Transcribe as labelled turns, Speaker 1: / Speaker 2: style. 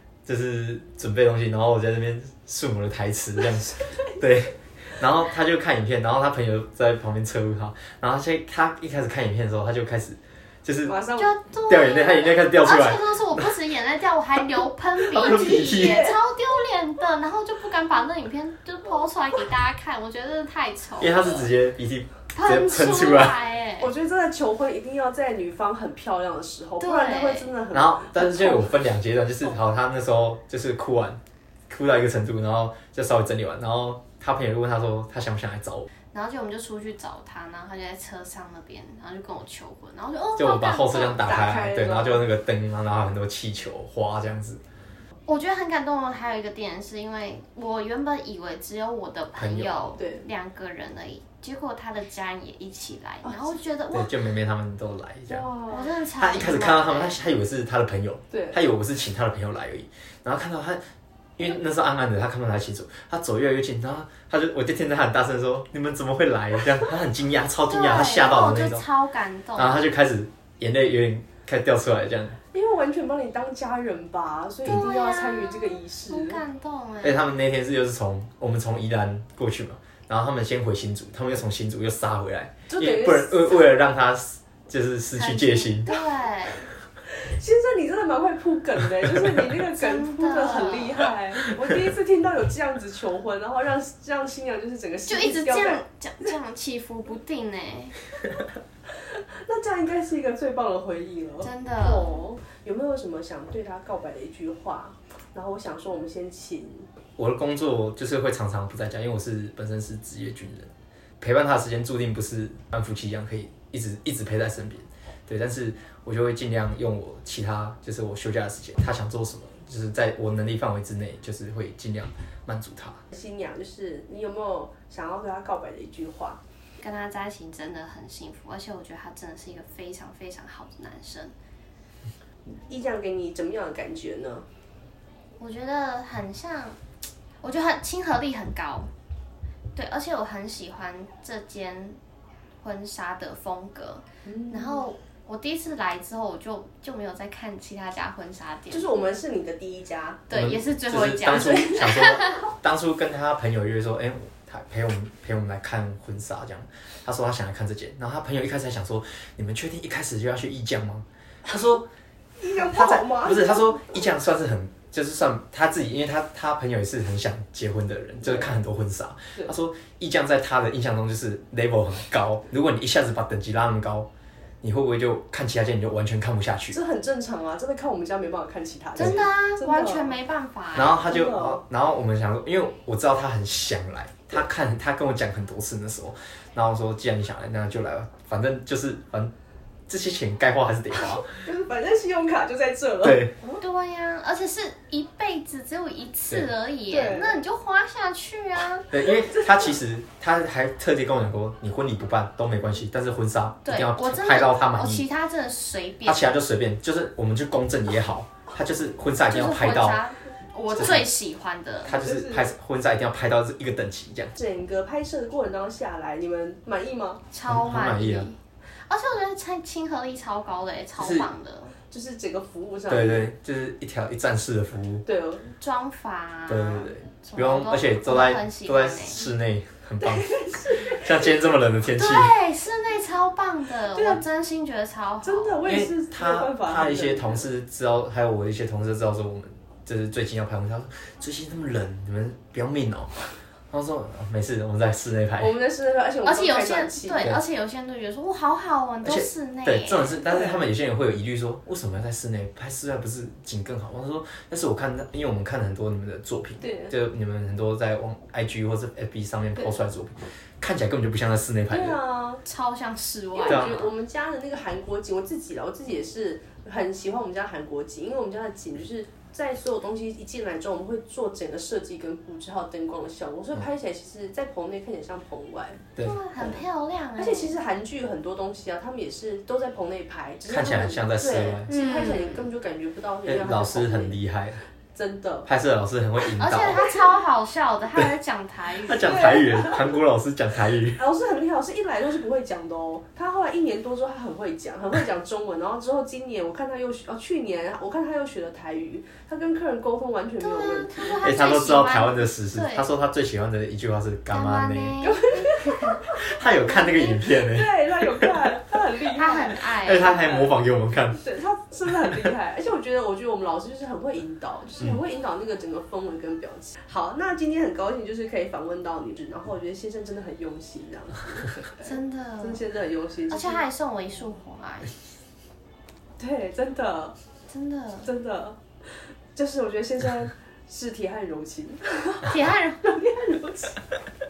Speaker 1: 就是准备东西，然后我在那边顺我的台词这样子，对。然后他就看影片，然后他朋友在旁边侧录他，然后他现他一开始看影片的时候，他就开始就是
Speaker 2: 马上
Speaker 3: 就对
Speaker 1: 掉眼泪，他眼泪开始掉出
Speaker 3: 而
Speaker 1: 来
Speaker 3: 且，当时我不止眼泪掉，我还流喷
Speaker 1: 流
Speaker 3: 鼻
Speaker 1: 鼻涕
Speaker 3: 涕耶，超丢脸的。然后就不敢把那影片就抛出来给大家看，我觉得真的太丑了。
Speaker 1: 因为他是直接鼻涕
Speaker 3: 喷
Speaker 1: 直接喷出
Speaker 3: 出
Speaker 1: 来
Speaker 3: 来，哎，
Speaker 2: 我觉得真的求婚一定要在女方很漂亮的时候，
Speaker 3: 对
Speaker 2: 不然她会真的很。
Speaker 1: 然后，但是就有
Speaker 2: 很痛
Speaker 1: 分两阶段，就是好，他那时候就是哭完，哭到一个程度，然后就稍微整理完，然后他朋友就问他说，他想不想来找我？
Speaker 3: 然后就我们就出去找他，然后他就在车上那边，然后就跟我求婚，然后就哦，
Speaker 1: 就我
Speaker 3: 好
Speaker 1: 把
Speaker 3: 感
Speaker 1: 后车厢
Speaker 3: 动
Speaker 1: 打
Speaker 2: 打开
Speaker 1: 开，对，
Speaker 2: 了
Speaker 1: 然后就那个灯，然后还有很多气球、花这样子，
Speaker 3: 我觉得很感动的还有一个点，是因为我原本以为只有我的朋
Speaker 1: 朋
Speaker 3: 友
Speaker 2: 对
Speaker 3: 两个人而已，结果他的家人也一起来，
Speaker 2: 哦
Speaker 3: 然后我觉得哇
Speaker 1: 对，，就妹妹他们都来这样。
Speaker 3: 我
Speaker 2: 哇，
Speaker 3: 真的超
Speaker 1: 他一开始看到他们，他
Speaker 3: 意
Speaker 1: 他以
Speaker 3: 外的
Speaker 1: 为是他的朋友，
Speaker 2: 对，
Speaker 1: 他以为我是请他的朋友来而已，然后看到他。因为那时候暗暗的，他看不太清楚，他走越来越近，然后他就，我就听到他很大声说：“你们怎么会来？”这样，他很惊讶，超惊
Speaker 3: 对
Speaker 1: 讶，他吓到的那
Speaker 3: 然后
Speaker 1: 种
Speaker 3: 我就，超感
Speaker 2: 哦
Speaker 3: 动，
Speaker 1: 然后他就开始眼泪有点开始掉出来，这样。
Speaker 2: 因为完全把你当家人吧，所以一定要参与这个仪式。
Speaker 3: 很感动哎、
Speaker 1: 而且他们那天是又是从我们从宜兰过去嘛，然后他们先回新竹，他们又从新竹又杀回来，
Speaker 2: 就
Speaker 1: 因
Speaker 2: 等于
Speaker 1: 为不然为为了让他就是失去戒心，
Speaker 3: 对，
Speaker 2: 先生，你真的蛮会铺梗 的，就是你那个梗
Speaker 3: 真的
Speaker 2: 铺的很厉害。我第一次听到有这样子求婚，然后让让新娘就是整个
Speaker 3: 就
Speaker 2: 心
Speaker 3: 一直
Speaker 2: 掉
Speaker 3: 这
Speaker 2: 在
Speaker 3: 样讲，这样起伏不定哎、
Speaker 2: 那这样应该是一个最棒的回忆了。
Speaker 3: 真的
Speaker 2: 哦，有没有什么想对他告白的一句话？然后我想说，我们先请
Speaker 1: 我的工作就是会常常不在家，因为我是本身是职业军人，陪伴他的时间注定不是像夫妻一样可以一直一直陪在身边。对，但是我就会尽量用我其他就是我休假的时间，他想做什么，就是在我能力范围之内，就是会尽量满足他。
Speaker 2: 新娘，就是你有没有想要对他告白的一句话？
Speaker 3: 跟他在一起真的很幸福，而且我觉得他真的是一个非常非常好的男生。
Speaker 2: 意匠给你怎么样的感觉呢？
Speaker 3: 我觉得很像，我觉得很亲和力很高，对，而且我很喜欢这间婚纱的风格。然后我第一次来之后，我就就没有再看其他家婚纱店，
Speaker 2: 就是我们是你的第一家，
Speaker 3: 对
Speaker 1: 我们
Speaker 3: 也是最后一家
Speaker 1: 就是当初想说，当初跟他朋友约说，哎、他陪我们陪我们来看婚纱这样。他说他想来看这件，然后他朋友一开始还想说，你们确定一开始就要去意匠吗？他说
Speaker 2: 意匠不
Speaker 1: 他在
Speaker 2: 好吗？
Speaker 1: 不是，他说意匠算是很。就是算他自己，因为他他朋友也是很想结婚的人，就是看很多婚纱
Speaker 2: 对。
Speaker 1: 他说意匠在他的印象中就是 level 很高，如果你一下子把等级拉那么高，你会不会就看其他件你就完全看不下去？
Speaker 2: 这很正常啊，真的看我们家没办法看其他的，
Speaker 3: 真的啊，
Speaker 2: 真的
Speaker 3: 完全没办法、欸
Speaker 1: 然后他就
Speaker 2: 真的哦，
Speaker 1: 然后我们想说，因为我知道他很想来，他看他跟我讲很多次那时候，然后我说既然你想来，那就来吧，反正就是反正这些钱该花还是得 花，
Speaker 2: 就是反正信用卡就在这了。
Speaker 1: 对，
Speaker 3: 对呀、而且是一辈子只有一次而已
Speaker 2: 对，
Speaker 3: 那你就花下去啊。
Speaker 1: 对，因为他其实他还特地跟我讲过，你婚礼不办都没关系，但是婚纱一定
Speaker 3: 对，
Speaker 1: 要
Speaker 3: 我真的
Speaker 1: 拍到他满
Speaker 3: 我
Speaker 1: 意，
Speaker 3: 其他真的随
Speaker 1: 他
Speaker 3: 便，
Speaker 1: 其他就随便，就是我们去公证也好，他就是婚纱一
Speaker 3: 就
Speaker 1: 定
Speaker 3: 是
Speaker 1: 要
Speaker 3: 婚
Speaker 1: 拍到，
Speaker 3: 纱我最喜欢的。
Speaker 1: 他就是拍婚纱一定要拍到一个等级这样，
Speaker 2: 整个拍摄的过程当中下来，你们满意吗？
Speaker 3: 超满意
Speaker 1: 很满
Speaker 3: 而且我觉得亲亲和力超高的、欸，超棒的
Speaker 2: 就是整个服务上，
Speaker 1: 对对，就是一条一站式的服务，
Speaker 2: 对哦，
Speaker 3: 妆法、啊，
Speaker 1: 对对对。
Speaker 3: 什么
Speaker 1: 不用，
Speaker 3: 都
Speaker 1: 而且都
Speaker 3: 我
Speaker 1: 在
Speaker 3: 很喜
Speaker 1: 都
Speaker 3: 欢
Speaker 1: 在
Speaker 3: 欸
Speaker 1: 室内，很棒。 像今天这么冷的天气，
Speaker 2: 啊
Speaker 3: 对，室内超棒的，
Speaker 2: 对啊
Speaker 3: 我真心觉得超好。
Speaker 2: 真的我
Speaker 1: 因
Speaker 2: 也
Speaker 1: 为
Speaker 2: 是没有
Speaker 1: 他
Speaker 2: 办法。
Speaker 1: 他的一些同事知道，还有我的一些同事知道说我们就是最近要拍婚，他说最近那么冷，你们不要命哦。他说、啊没事，我们在室内
Speaker 2: 我
Speaker 1: 拍。
Speaker 2: 们在室内拍，而且我
Speaker 3: 而
Speaker 2: 们都
Speaker 3: 且有
Speaker 2: 开
Speaker 3: 些
Speaker 2: 暖
Speaker 3: 人
Speaker 2: 气，
Speaker 3: 对，而且有些人都觉得说哇，好好哦，你都
Speaker 1: 而且
Speaker 3: 室内欸，
Speaker 1: 对，这种是，但是
Speaker 2: 对
Speaker 1: 他们有些人会有疑虑说，为什么要在室内拍？室外不是景更好吗？我说，但是我看，因为我们看了很多你们的作品，
Speaker 2: 对
Speaker 1: 就你们很多在往 IG 或者 FB 上面抛出来的作品，看起来根本就不像在室内拍
Speaker 2: 对
Speaker 1: 的。
Speaker 2: 啊，
Speaker 3: 哦超像室
Speaker 2: 因为
Speaker 3: 外
Speaker 2: 我
Speaker 1: 对
Speaker 3: 的。
Speaker 1: 啊
Speaker 2: 觉得我们家的那个韩国景，我自己啦，我自己也是很喜欢我们家的韩国景，因为我们家的景就是在所有东西一进来之后，我们会做整个设计跟布置，还有灯光的效果，所
Speaker 1: 嗯
Speaker 2: 以拍起来其实，在棚内看起来像棚外。
Speaker 1: 对，
Speaker 3: 哇，很漂亮哎、
Speaker 2: 而且其实韩剧有很多东西啊，他们也是都在棚内拍，只是他们
Speaker 1: 看起来很像在室
Speaker 2: 对
Speaker 1: 外
Speaker 2: 其实看起
Speaker 3: 嗯
Speaker 2: 来你根本就感觉不到。
Speaker 1: 哎老师很厉害，
Speaker 2: 真的，
Speaker 1: 拍摄老师很会引
Speaker 3: 而且
Speaker 1: 导。
Speaker 3: 他超好笑的，他还在讲台语，
Speaker 1: 他讲台语，韩国老师讲台语，
Speaker 2: 老师很厉害，老师一来都是不会讲的哦。他后来一年多之后，他很会讲，很会讲中文。然后之后今年我看他又学，哦，去年我看他又学了台语，他跟客人沟通完全没有
Speaker 3: 对
Speaker 2: 问
Speaker 3: 啊
Speaker 2: 题。，
Speaker 3: 他说
Speaker 1: 哎、
Speaker 3: 最喜
Speaker 1: 他
Speaker 3: 欢
Speaker 1: 都知道台湾的时事
Speaker 3: 对。
Speaker 1: 他说他最喜欢的一句话是“ 干妈呢
Speaker 3: 干嘛”，
Speaker 1: 他有看那个影片呢，
Speaker 2: 对，他有看，他很厉害，
Speaker 3: 他很爱，啊
Speaker 1: 而哎且他还模仿给我们看。
Speaker 2: 对他真的很厉害，而且我觉得，我觉得我们老师就是很会引导，就是
Speaker 3: 嗯
Speaker 2: 很会引导那个整个氛围跟表情。好，那今天很高兴就是可以访问到你，然后我觉得先生真的很用心这样子，
Speaker 3: 真的，
Speaker 2: 真的先生很用心，
Speaker 3: 而
Speaker 2: 就
Speaker 3: 且
Speaker 2: 是
Speaker 3: 他还送我一束花、哎
Speaker 2: 对，真的
Speaker 3: 真的，
Speaker 2: 真的，就是我觉得先生是铁汉柔情。
Speaker 3: 铁汉人